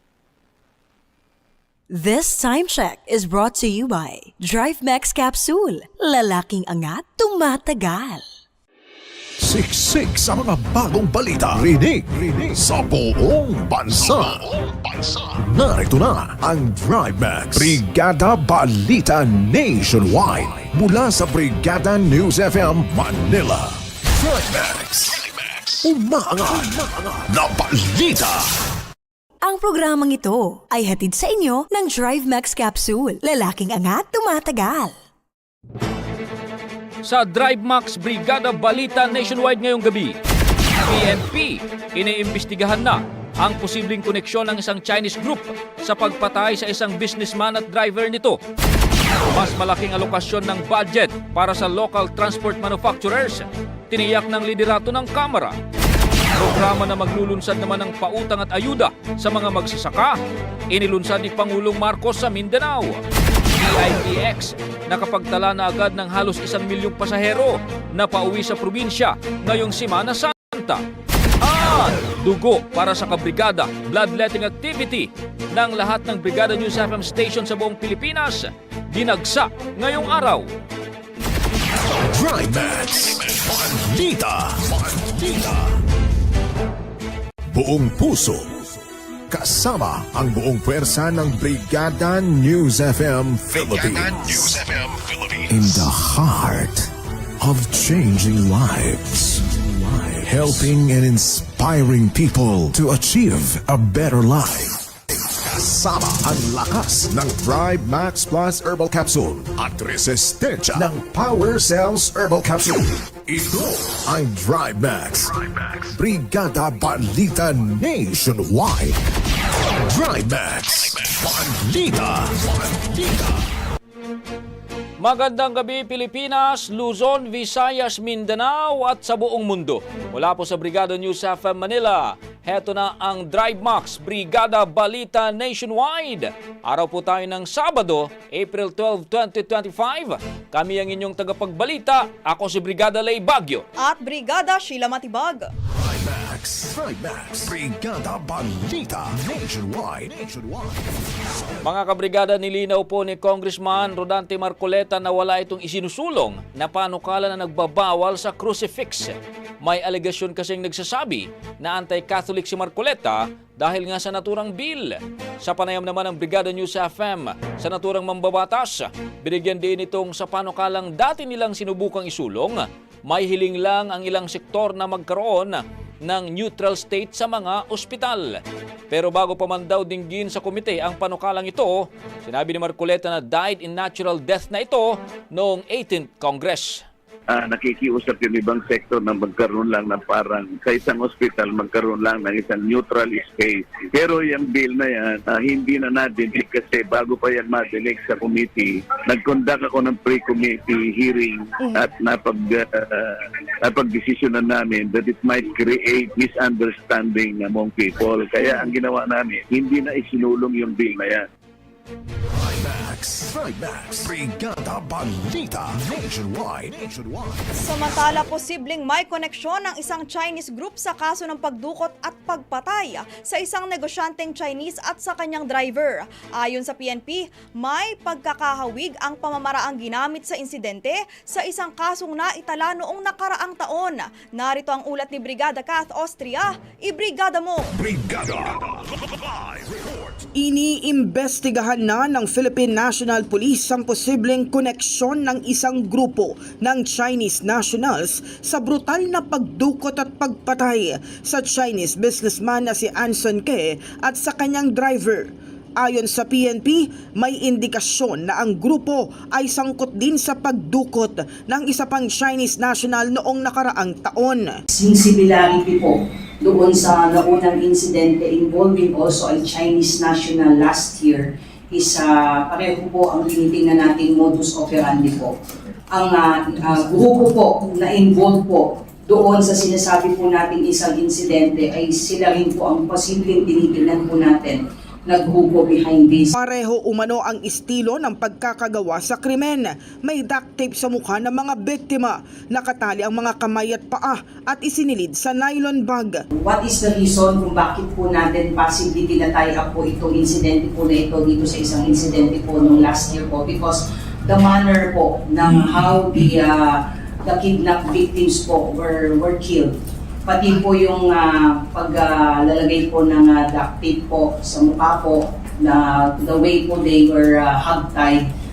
This time check is brought to you by Drive Max Capsule. Lalaking angat, tumatagal. Siksik sa mga bagong balita. Rinig, rinig sa buong bansa. Narito na ang Drive Max. Brigada Balita Nationwide. Mula sa Brigada News FM Manila. Drive Max. Umaangat na balita. Ang programang ito ay hatid sa inyo ng Drive Max Capsule. Lalaking angat, tumatagal. Sa Drive Max Brigada Balita Nationwide ngayong gabi, PNP iniimbestigahan na ang posibleng koneksyon ng isang Chinese group sa pagpatay sa isang businessman at driver nito. Mas malaking alokasyon ng budget para sa local transport manufacturers, tiniyak ng liderato ng Kamara. Programa na maglulunsad naman ng pautang at ayuda sa mga magsasaka, inilunsad ni Pangulong Marcos sa Mindanao. PITX, nakapagtala na agad ng halos isang milyong pasahero na pauwi sa probinsya ngayong Simana Santa. At dugo para sa kabrigada, bloodletting activity ng lahat ng Brigada News FM station sa buong Pilipinas, dinagsa ngayong araw. Drive Max. Balita. Buong puso. Kasama ang buong pwersa ng Brigada News FM Philippines. In the heart of changing lives. Helping and inspiring people to achieve a better life. Kasama ang lakas ng Drive Max Plus Herbal Capsule at resistensya ng Power Cells Herbal Capsule. Ito ang Drive Max. Brigada Balita Nationwide. Drive Max. Balita. Balita. Magandang gabi Pilipinas, Luzon, Visayas, Mindanao at sa buong mundo. Mula po sa Brigada News FM Manila, Heto na ang Drive Max Brigada Balita Nationwide. Araw po tayo ng Sabado, April 12, 2025. Kami ang inyong tagapagbalita. Ako si Brigada Lay Bagyo. At Brigada Sheila Matibag. Trimax, Trimax, Brigada Balita Nationwide. Nationwide. Mga kabrigada nilinaw po ni Congressman Rodante Marcoleta na wala itong isinusulong na panukala na nagbabawal sa crucifix. May alegasyon kasing nagsasabi na anti-Catholic si Marcoleta dahil nga sa naturang bill. Sa panayam naman ng Brigada News FM sa naturang mambabatas, binigyan din itong sa panukalang dati nilang sinubukang isulong, may hiling lang ang ilang sektor na magkaroon ng neutral state sa mga ospital. Pero bago pa man daw dinggin sa komite ang panukalang ito, sinabi ni Marcoleta na died in natural death na ito noong 18th Congress. Ah, nakikiusap yung ibang sektor na magkaroon lang ng parang sa isang hospital magkaroon lang ng isang neutral space. Pero yung bill na yan, ah, hindi na nadinig kasi bago pa yan madinig sa committee, nag-conduct ako ng pre-committee hearing at napag, uh, napag-desisyonan namin that it might create misunderstanding among people. Kaya ang ginawa namin, hindi na isinulong yung bill na yan. Trimax, Trimax, Brigada Balita Nationwide. Nationwide. Samantala, posibleng may koneksyon ng isang Chinese group sa kaso ng pagdukot at pagpatay sa isang negosyanteng Chinese at sa kanyang driver. Ayon sa PNP, may pagkakahawig ang pamamaraang ginamit sa insidente sa isang kasong naitala noong nakaraang taon. Narito ang ulat ni Brigada Kath Austria. Ibrigada mo! Brigada Live Na ng Philippine National Police ang posibleng koneksyon ng isang grupo ng Chinese nationals sa brutal na pagdukot at pagpatay sa Chinese businessman na si Anson Ke at sa kanyang driver. Ayon sa PNP, may indikasyon na ang grupo ay sangkot din sa pagdukot ng isa pang Chinese national noong nakaraang taon. Sing similarity po doon sa naunang insidente involving also a Chinese national last year is ah, pareho po ang tinitingnan nating modus operandi po. Ang ah, ah, grupo po na involved po doon sa sinasabi po nating isang insidente ay sila rin po ang posibleng tinitingnan po natin na grupo behind this. Pareho umano ang estilo ng pagkakagawa sa krimen. May duct tape sa mukha ng mga biktima, nakatali ang mga kamay at paa at isinilid sa nylon bag. What is the reason kung bakit po natin possibly tinatay up po itong insidente po na ito dito sa isang insidente po nung last year po because the manner po ng how the uh, the kidnapped victims po were were killed pati po yung uh, paglalagay po ng uh, duct tape po sa mukha po na the way po they were uh, hog-tied